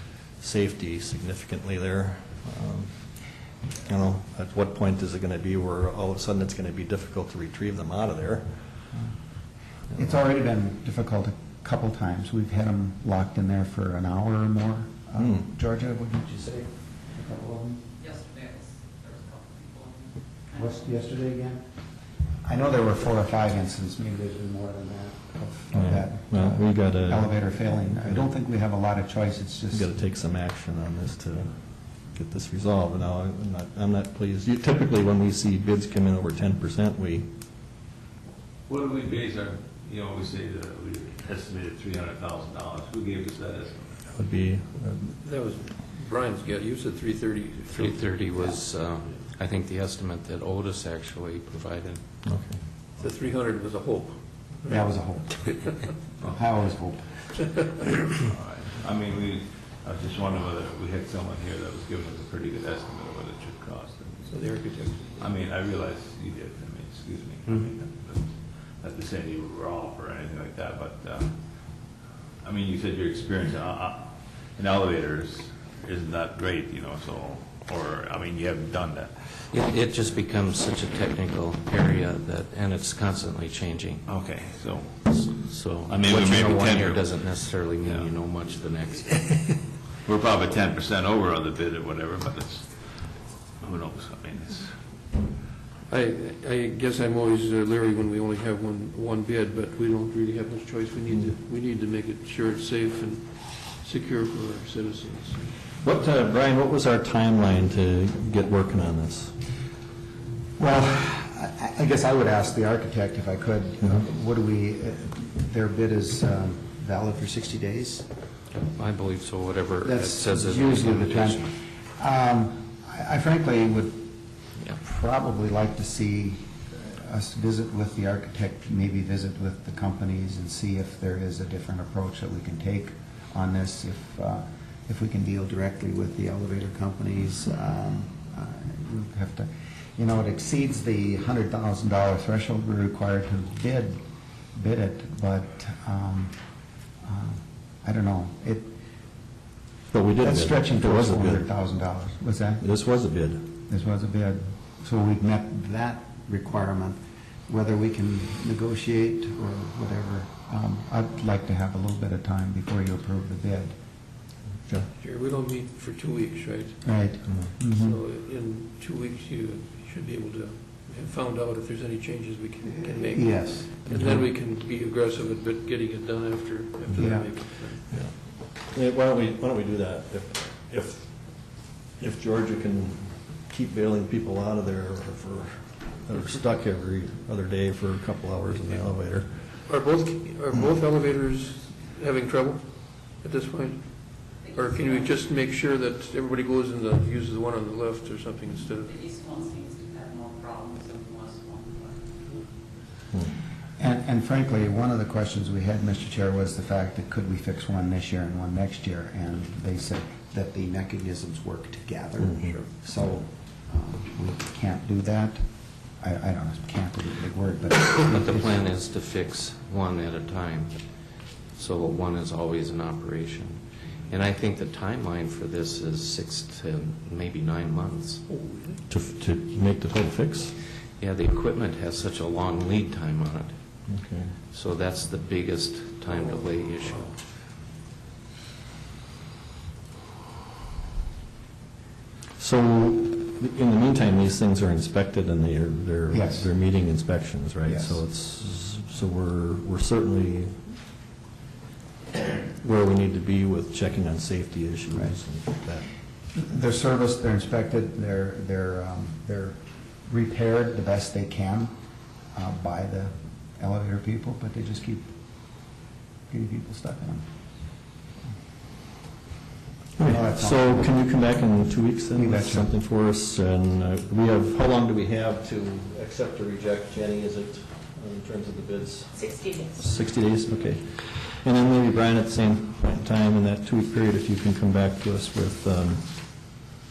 safety significantly there. Um, You know, at what point is it going to be where all of a sudden it's going to be difficult to retrieve them out of there? It's already been difficult a couple times. We've had them locked in there for an hour or more. Uh, Hmm. Georgia, what did you say? A couple of them? Yesterday, it was, there was a couple of people. in there. What's yesterday again? I know there were four or five incidents, maybe there's been more than that, of- of that. Um, Well, we got uh, to, Oh, Elevator failing. I don't think we have a lot of choice, it's we just, got to take some action on this to get this resolved. Now, I'm not, I'm not pleased. You- Typically, when we see bids come in over ten percent, we, What do we base our, you know, we say that we estimated three hundred thousand dollars, who gave us that estimate? that would be, uh, That was Brian's guess, you said 330. 330 was, uh, I think, the estimate that Otis actually provided. okay. The 300 was a hope. that was a hope. I always hope. All right. I mean, we, I was just wondering whether we had someone here that was giving us a pretty good estimate of what it should cost. So the architect, I mean, I realize you did, I mean, excuse me, I mean, that's- not to say you were off or anything like that, but, uh, I mean, you said your experience in, uh, in elevators isn't that great, you know, so, or, I mean, you haven't done that. It it just becomes such a technical area that, and it's constantly changing, Okay, so, so I what mean, we may you be know one year tender. doesn't necessarily mean Yeah. you know much the next. We're probably ten percent over on the bid or whatever, but it's, who knows, I mean, it's, I, I guess I'm always uh, leery when we only have one, one bid, but we don't really have much choice. We need to, we need to make it sure it's safe and secure for our citizens. What, uh, Brian, what was our timeline to get working on this? Well, I- I guess I would ask the architect if I could, uh, what do we, uh, their bid is um, valid for 60 days? I believe so, whatever it That's says is usually the time. Um, I I frankly would Yeah. probably like to see us visit with the architect, maybe visit with the companies and see if there is a different approach that we can take on this, if, uh, if we can deal directly with the elevator companies. um, uh, We have to, you know, it exceeds the hundred thousand dollar threshold we're required to bid, bid it, but, um, uh, I don't know. It, But we did that's bid. stretching There towards was a four hundred bid. thousand dollars. What's that? This was a bid. This was a bid. So we've met that requirement, whether we can negotiate or whatever. um, I'd like to have a little bit of time before you approve the bid. Jerry, we don't meet for two weeks, right? Right. So Mhm. in two weeks, you should be able to have found out if there's any changes we can can make. Yes. And then we can be aggressive at bit- getting it done after, after Yeah. that. maybe. Yeah, Why don't we, why don't we do that? If, if, if Georgia can keep bailing people out of there for, that are stuck every other day for a couple hours in the elevator. Are both, are both elevators having trouble at this point? Or can we just make sure that everybody goes and uh, uses the one on the left or something instead of? The east one seems to have more problems than the west one, but. Hmm. And and frankly, one of the questions we had, Mr. Chair, was the fact that could we fix one this year and one next year? And they said that the mechanisms work together. Mm-hmm. Sure. So um, we can't do that. I I don't know, can't is a big word, but But the plan is to fix one at a time, so that one is always in operation. And I think the timeline for this is six to maybe nine months. To, to make the total fix? Yeah, the equipment has such a long lead time on it. Okay. So that's the biggest time delay issue. So, in the meantime, these things are inspected and they're, they're. Yes. They're meeting inspections, right? Yes. So it's, so we're, we're certainly where we need to be with checking on safety issues Right. and that. They're serviced, they're inspected, they're, they're, um, they're repaired the best they can uh, by the elevator people, but they just keep getting people stuck in them. Well, that's So all. can you come back in two weeks You then with betcha. something for us? And uh, we have, how long do we have to accept or reject, Jenny, is it, in terms of the bids? Sixty days. 60 days, okay. And then maybe, Brian, at the same point in time, in that two-week period, if you can come back to us with um,